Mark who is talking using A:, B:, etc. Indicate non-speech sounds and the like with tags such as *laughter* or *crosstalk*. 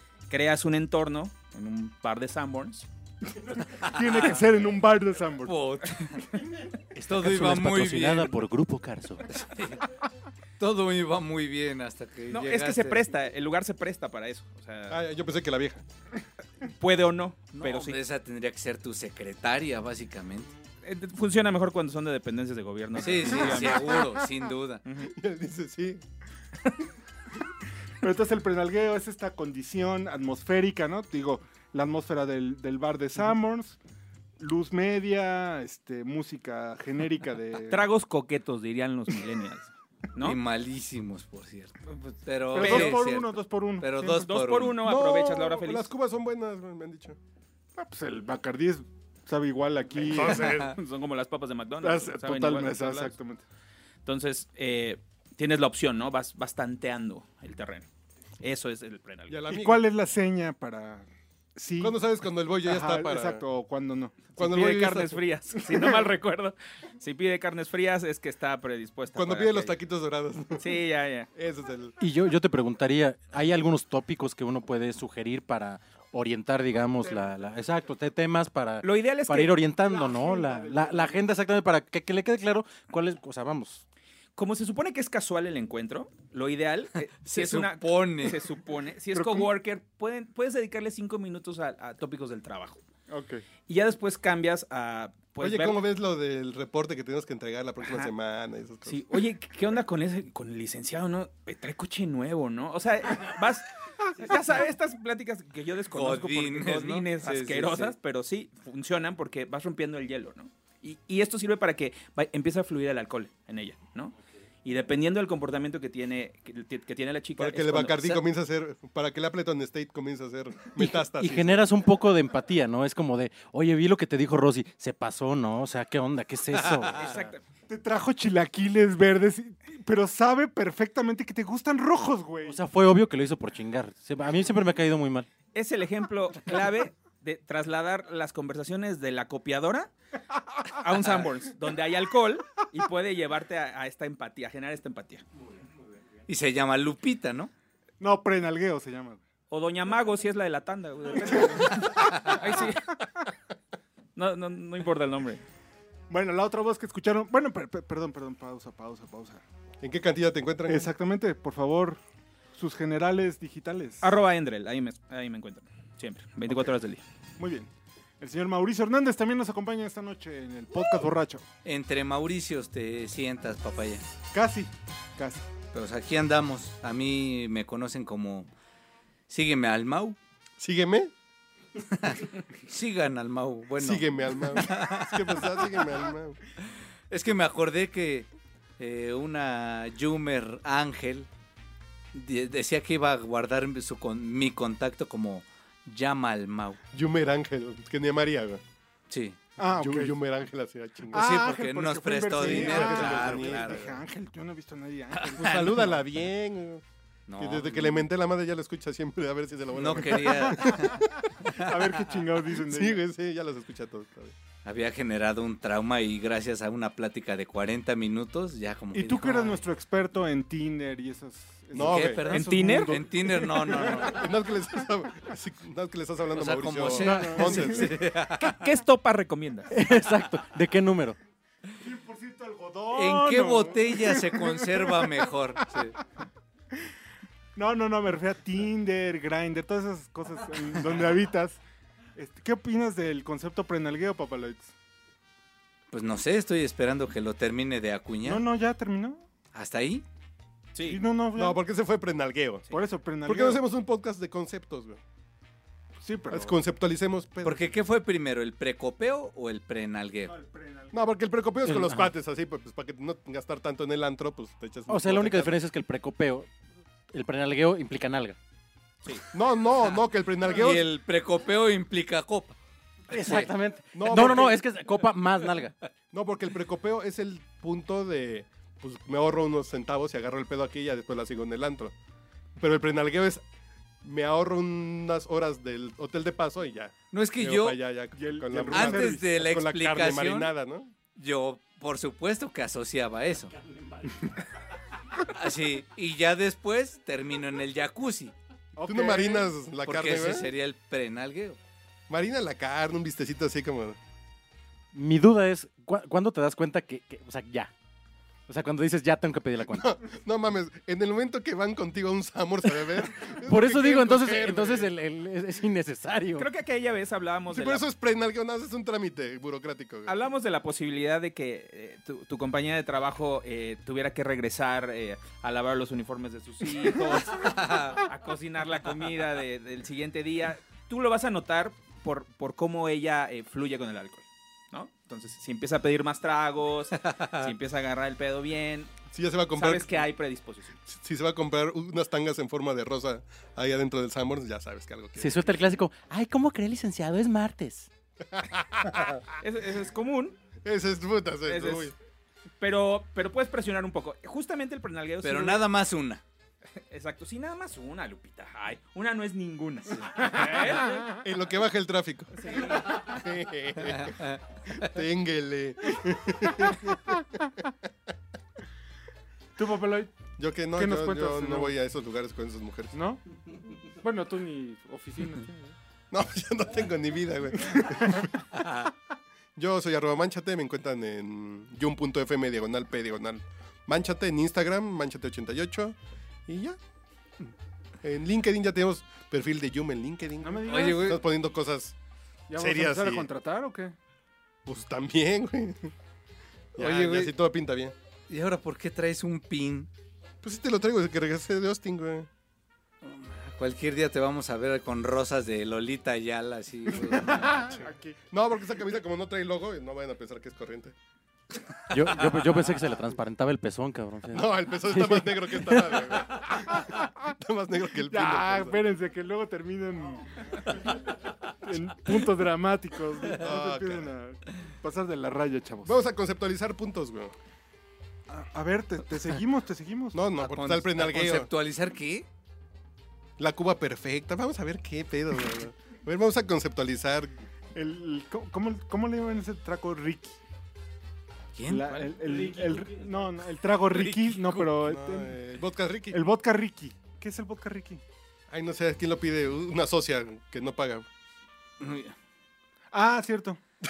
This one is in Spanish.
A: creas un entorno en un par de Sanborns.
B: Tiene que ser en un bar de Sanborns.
C: Put.
B: *laughs*
D: Todo
C: Todo iba muy bien.
D: por Grupo Carso.
C: *laughs* Todo iba muy bien hasta que
A: No, es que se
C: llegaste.
A: presta, el lugar se presta para eso. O sea,
E: Ah, yo pensé que la vieja.
A: puede o no,
C: No,
A: pero sí.
C: Esa tendría que ser tu secretaria, básicamente.
A: Eh, Funciona mejor cuando son de dependencias de gobierno.
C: Sí, sí,
A: *laughs* Definitivamente.
C: seguro, sin duda.
E: Y él dice, sí.
B: Este, *laughs* Pero entonces el prenalgueo es esta condición atmosférica, ¿no? Digo, la atmósfera del, del bar de Sanborns, luz media, este, música genérica
C: *laughs*
B: de...
A: *laughs* Tragos coquetos, dirían los millennials. ¿No?
C: Y malísimos, por cierto.
E: Pues,
C: Pero,
B: Pero dos
C: sí,
B: por
C: cierto.
B: uno, dos por uno.
C: Pero
B: Sí.
C: dos,
A: Dos
C: por,
A: por
C: uno.
A: uno, aprovechas la hora
E: No, pues,
A: feliz.
E: Las cubas son buenas, me me han dicho.
B: Ah, pues el Bacardí es- sabe igual aquí. *laughs*
A: Ah, Son como las papas de McDonald's.
B: Las-
A: saben igual en
B: totalmente,
A: todos lados.
B: exactamente.
A: Entonces, eh, tienes la opción, ¿no? Vas, vas tanteando el terreno. Eso es el prenal.
E: Y, a la
B: ¿Y
E: amiga.
B: cuál es la seña para sí?
E: ¿Cuándo sabes cuando el bollo ya
B: Ajá,
E: está para...?
B: Exacto, o cuándo no.
E: Cuando
A: si
E: el
A: pide
E: bollo ya
A: carnes
E: está-
A: frías, *laughs* si
E: *laughs*
A: no mal recuerdo. Si pide carnes frías es que está predispuesta.
E: Cuando
A: para
E: pide los
A: aquello.
E: taquitos dorados. *laughs*
A: Sí, ya, ya.
E: Ese es el...
D: Y yo, yo te preguntaría, ¿hay algunos tópicos que uno puede sugerir para orientar, digamos, la... la- exacto, te- temas para,
A: Lo ideal es
D: para
A: que,
D: ir orientando, ¿no? La, la- la agenda exactamente para que, que le quede claro cuál es... O sea, vamos.
A: como se supone que es casual el encuentro, lo ideal,
E: *laughs*
A: eh, si
C: Se
A: es una,
C: supone.
A: *laughs* se supone, si es
B: Pero ¿cómo?
A: coworker, pueden, puedes dedicarle cinco minutos a- a tópicos del trabajo.
B: Ok.
A: Y ya después cambias a. Pues,
E: Oye,
A: ver-
E: ¿cómo ves lo del reporte que tenemos que entregar la próxima
A: Ajá.
E: semana? Y esas cosas?
A: Sí, oye, ¿qué qué onda con ese, con el licenciado, no? Eh, Trae coche nuevo, ¿no? O sea, eh, vas.
E: *laughs*
A: Ya sabes, estas pláticas que yo desconozco
C: Godines,
A: porque
C: ¿no?
A: godines
C: Sí, sí,
A: asquerosas,
C: sí.
A: pero sí funcionan porque vas rompiendo el hielo, ¿no? Y, y esto sirve para que va- empiece a fluir el alcohol en ella, ¿no? Y dependiendo del comportamiento que tiene, que, que tiene la chica.
E: Para que
A: es
E: el
A: cuando-
E: Bacardí
A: o sea,
E: comience a hacer... Para que el Appleton State comience a hacer
D: Y, y
E: metástasis.
D: generas un poco de empatía, ¿no? Es como de, oye, vi lo que te dijo Rosy, se pasó, ¿no? O sea, ¿qué onda? ¿Qué es eso?
A: Exacto.
B: Te trajo chilaquiles verdes, y- pero sabe perfectamente que te gustan rojos, güey.
D: O sea, fue obvio que lo hizo por chingar. Se- A mí siempre me ha caído muy mal.
A: es el ejemplo clave de trasladar las conversaciones de la copiadora a un Sanborns, donde hay alcohol y puede llevarte a, a esta empatía, a generar esta empatía.
C: Y se llama Lupita, ¿no?
B: no, prenalgueo se llama.
A: O Doña Mago, si es la de la tanda. güey, de repente. *laughs* Ahí sí. No, no, no importa el nombre.
B: Bueno, la otra voz que escucharon. Bueno, per- per- perdón, perdón, pausa, pausa, pausa.
E: ¿En qué cantidad te encuentran?
B: Exactamente, por favor, sus generales digitales.
A: Arroba Endrel, ahí me, ahí me encuentro. Siempre, 24 horas del día.
B: Muy bien. El señor Mauricio Hernández también nos acompaña esta noche en el podcast borracho.
C: Entre Mauricios te sientas, papaya.
B: Casi, casi.
C: Pero o sea, aquí andamos. A mí me conocen como sígueme al Mau.
E: Sígueme.
C: Sigan al Mau. Bueno,
E: Sígueme, Alma.
A: *laughs*
E: Es que pensaba, sígueme, Alma.
C: es que me acordé que eh, una Jumer Ángel de- decía que iba a guardar su con- mi contacto como llama al Mau.
E: Yumer Ángel. Que ni a María, güey.
C: Sí.
B: Ah, ok.
E: Yu- Yumer Ángel hacía
C: Ah,
E: chingada.
C: sí, porque nos
B: fue
C: prestó
B: inversionista.
E: dinero,
B: Ah,
E: claro,
B: ok.
C: claro.
B: Dije, Ángel, yo no he visto a nadie. Ángel.
E: Pues salúdala bien. güey.
C: No,
E: Que desde que le menté la madre ya la escucha siempre, a ver si se la vuelve
C: no quería.
B: A ver qué chingados dicen de
E: *laughs* Sí,
B: ella.
E: güey, sí, ya los escucha todos. está bien.
C: había generado un trauma y gracias a una plática de 40 minutos ya como...
B: Y tú que eres nuestro experto en Tinder y esas... esas-
E: No, güey.
C: ¿Perdón?
A: ¿En
B: esos
A: Tinder?
B: mundos.
C: En Tinder no, no,
B: *laughs*
C: no.
E: No es que le estás, sí, no es que le estás hablando
C: O
E: a
C: sea,
E: Mauricio.
C: como sea.
E: Montes.
A: ¿Qué, qué estopa recomiendas?
D: Exacto. ¿De qué número?
B: 100% algodón.
C: ¿En qué
B: o- *laughs*
C: botella se conserva mejor? Sí.
B: No, no, no, me refiero a Tinder, Grindr, todas esas cosas *laughs* en donde habitas. Este, ¿Qué opinas del concepto prenalgueo, papaloids?
C: Pues no sé, estoy esperando que lo termine de acuñar.
B: No, no, ya terminó.
C: ¿Hasta ahí?
B: Y
A: Sí.
B: no, no, ya.
E: No, porque se fue prenalgueo.
B: por eso prenalgueo.
E: ¿Por qué no hacemos un podcast de conceptos, güey?
B: Sí, pero...
E: Pues Conceptualicemos. pedos.
C: Porque ¿qué fue primero, el precopeo o el prenalgueo?
E: No, porque el precopeo es con
D: El-
E: los
D: ajá.
E: cuates, así, pues, para que no gastar tanto en el antro, pues te echas.
D: O sea, la única diferencia es que el precopeo, el prenalgueo implica nalga.
E: No, no, no, que el prenalgueo.
C: Y el precopeo implica copa.
D: Exactamente.
E: No,
D: *laughs* No, no, no,
E: porque-
D: es que es copa más nalga.
E: No, porque el precopeo es el punto de. Pues me ahorro unos centavos y agarro el pedo aquí y ya después la sigo en el antro. Pero el prenalgueo es. Me ahorro unas horas del hotel de paso y ya.
C: No es que
E: Llego
C: yo,
E: pa' allá ya
B: y el-
E: con
B: y
E: la
B: el room
E: hamburguesa,
C: antes de la
E: con la carne
C: explicación,
E: marinada, ¿no?
C: yo por supuesto que asociaba eso. Así, y ya después termino en el jacuzzi,
E: Tú no marinas la
C: porque
E: carne,
C: ese
E: güey.
C: sería el prenalgueo.
E: Marina la carne, un vistecito así como.
D: Mi duda es, ¿cu- ¿cuándo te das cuenta que, que- o sea, ya? O sea, cuando dices, ya tengo que pedir la cuenta.
E: No mames, en el momento que van contigo a un Samors a
D: *laughs*
E: beber. es
D: Por
E: lo
D: eso
E: que quieren
D: digo, entonces,
E: coger,
D: entonces
E: güey.
D: el, el- es, es innecesario.
A: Creo que aquella vez hablábamos
E: Sí,
A: de
E: por
A: la-
E: eso es prenalgueo, nada, más es un trámite burocrático, güey.
A: Hablamos de la posibilidad de que eh, tu, tu compañía de trabajo eh, tuviera que regresar eh, a lavar los uniformes de
C: *laughs*
A: sus hijos, a, a cocinar la comida de- del siguiente día. Tú lo vas a notar por, por cómo ella eh, fluye con el alcohol, ¿no? Entonces, si empieza a pedir más tragos, si empieza a agarrar el pedo bien,
E: Sí, ya se va a comprar.
A: sabes que hay predisposición.
E: Si se va a comprar unas tangas en forma de rosa ahí adentro del Sanborns, ya sabes que algo que.
D: Se suelta el clásico, ay, ¿cómo cree licenciado? Es martes.
A: Eso- eso es común,
E: Ese es puta, sí,
A: Ese es-
E: uy.
A: pero, pero puedes presionar un poco. Justamente el prenalgueo...
C: Pero
A: sirve-
C: nada más una.
A: Exacto, sí, nada más una, Lupita. Ay, una no es ninguna.
E: En lo que baja el tráfico.
A: Sí.
E: *laughs* Téngele.
B: ¿Tú, papaloid?
E: Yo que no,
B: ¿Qué nos
E: yo-
B: cuentas,
E: yo no
B: señor?
E: voy a esos lugares con esas mujeres.
B: ¿No? *laughs* Bueno, tú ni *laughs* oficina.
E: *laughs* No, yo no tengo ni
B: *laughs*
E: vida, güey. Yo soy arroba manchate, me encuentran en yun.fm diagonal p diagonal manchate en Instagram, manchate88 y ya. En LinkedIn ya tenemos perfil de Yum en LinkedIn.
B: No me digas.
E: Oye, güey. Estás poniendo cosas,
B: ¿Ya vamos a
E: Sería
B: empezar a
E: así.
B: contratar o qué?
E: pues también, güey.
C: Oye,
E: Ya, Oye,
C: güey.
E: güey. Así todo pinta bien.
C: ¿Y ahora por qué traes un pin?
E: Pues sí te lo traigo desde que regresé de Austin, güey.
C: Cualquier día te vamos a ver con rosas de Lolita Ayala,
B: *laughs*
C: así. güey.
B: Ah, Aquí.
E: No, porque esa camisa como no trae logo, no vayan a pensar que es corriente.
B: Eh.
D: Yo, yo, yo pensé que se le transparentaba el pezón, cabrón.
E: No, el pezón está más negro que esta madre, güey. Está más negro que el pino.
B: Ya,
E: pues.
B: espérense, que luego
E: *laughs*
B: terminan en puntos dramáticos. No, No
E: Ah,
B: se empiecen a pasar de la raya, chavos.
E: Vamos a conceptualizar puntos, güey.
B: A ver, te, te seguimos, te seguimos.
E: No, no, porque está el prenalgueo.
C: ¿Conceptualizar qué?
E: La Cuba perfecta. Vamos a ver qué pedo, güey. A ver, vamos a conceptualizar.
B: El, el- ¿cómo- ¿cómo, cómo le llaman ese trago Ricky?
C: ¿Quién?
B: La- el, el- el- no, no, el trago Ricky, no, pero este,
E: No,
B: el,
E: eh, vodka Ricky.
B: el vodka Ricky. ¿Qué es el vodka Ricky?
E: Ay, no sé, ¿quién lo pide? Una socia que no paga.
B: Ah, cierto.